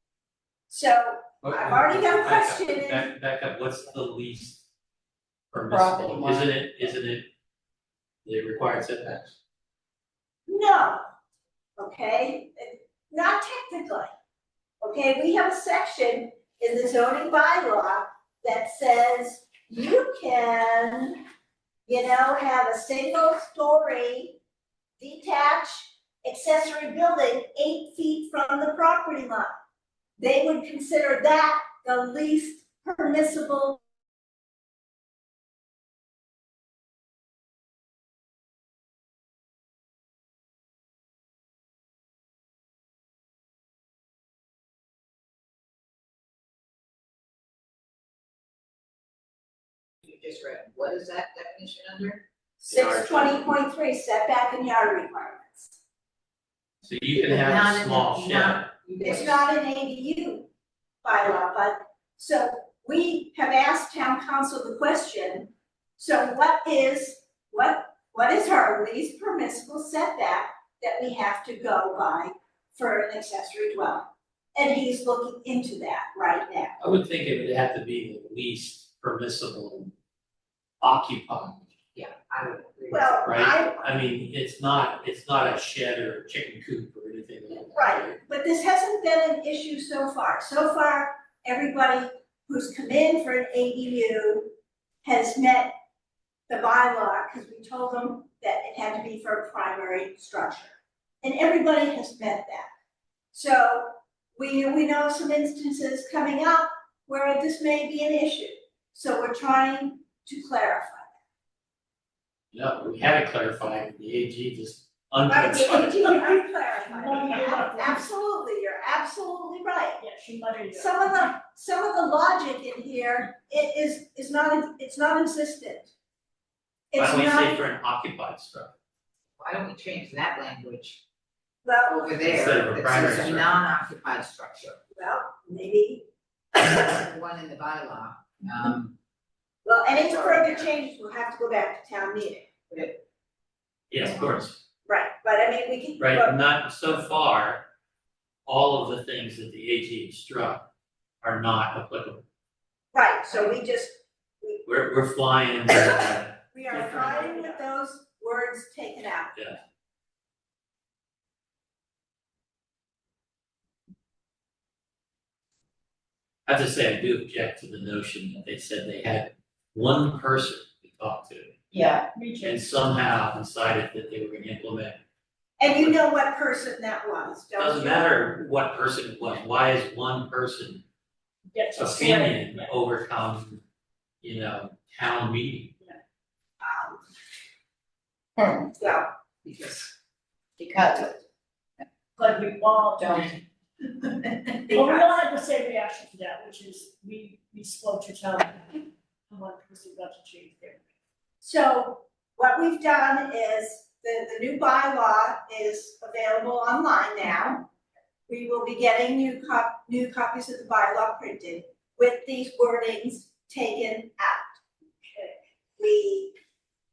So But- I've already got a Back up, question. Back, back up, what's the least Property permissible, line. isn't it, isn't it the required setbacks? No, okay, not technically. Okay, we have a section in the zoning bylaw that says you can, you know, have a single story detached accessory building eight feet from the property line. They would consider that the least permissible you just read, what is that definition under? six twenty point three setback and yard requirements. So you can have Not a in small the- shed, It's not an ADU bylaw, but, so we have asked town council the question, so what is, what, what is our least permissible setback that we have to go by for an accessory dwelling? And he's looking into that right now. I would think it would have to be the least permissible occupied, I would agree. Well, I, right? I mean, it's not, it's not a shed or a chicken coop or anything like that. right, but this hasn't been an issue so far. So far, everybody who's come in for an ADU has met the bylaw, because we told them that it had to be for a primary structure. And everybody has met that. So we, we know some instances coming up where this may be an issue. So we're trying to clarify. No, we had it clarified, the AG just Right, unclarified. you are clarifying. No, you're not. Absolutely, you're absolutely right. Yeah, she muttered it. Some of the, some of the logic in here, it is, is not, it's not insistent. Why It's don't we say not, for an occupied structure? Why don't we change that language well, over there, Instead of a that primary says a structure. non-occupied structure, well, maybe, That's the one in the bylaw, um, well, any further changes will have to go back to town meeting. Yeah, of course. Right, but I mean, we can, Right, but, not, so far, all of the things that the AG struck are not applicable. right, so we just, We're, we're flying in the, we are fine with those words taken out. I have to say, I do object to the notion that they said they had one person to talk to, Yeah, me and somehow decided that they were gonna implement. And you know what person that was, don't you? Doesn't matter what person it was, why is one person Gets a opinion Yeah. overcome, you know, town meeting? Um, So, because. Because. But we all don't. Well, we all had the same reaction to that, which is we, we spoke to town. meeting, And one person got to change their. so what we've done is, the, the new bylaw is available online now. We will be getting new cop, new copies of the bylaw printed with these wordings taken out. We,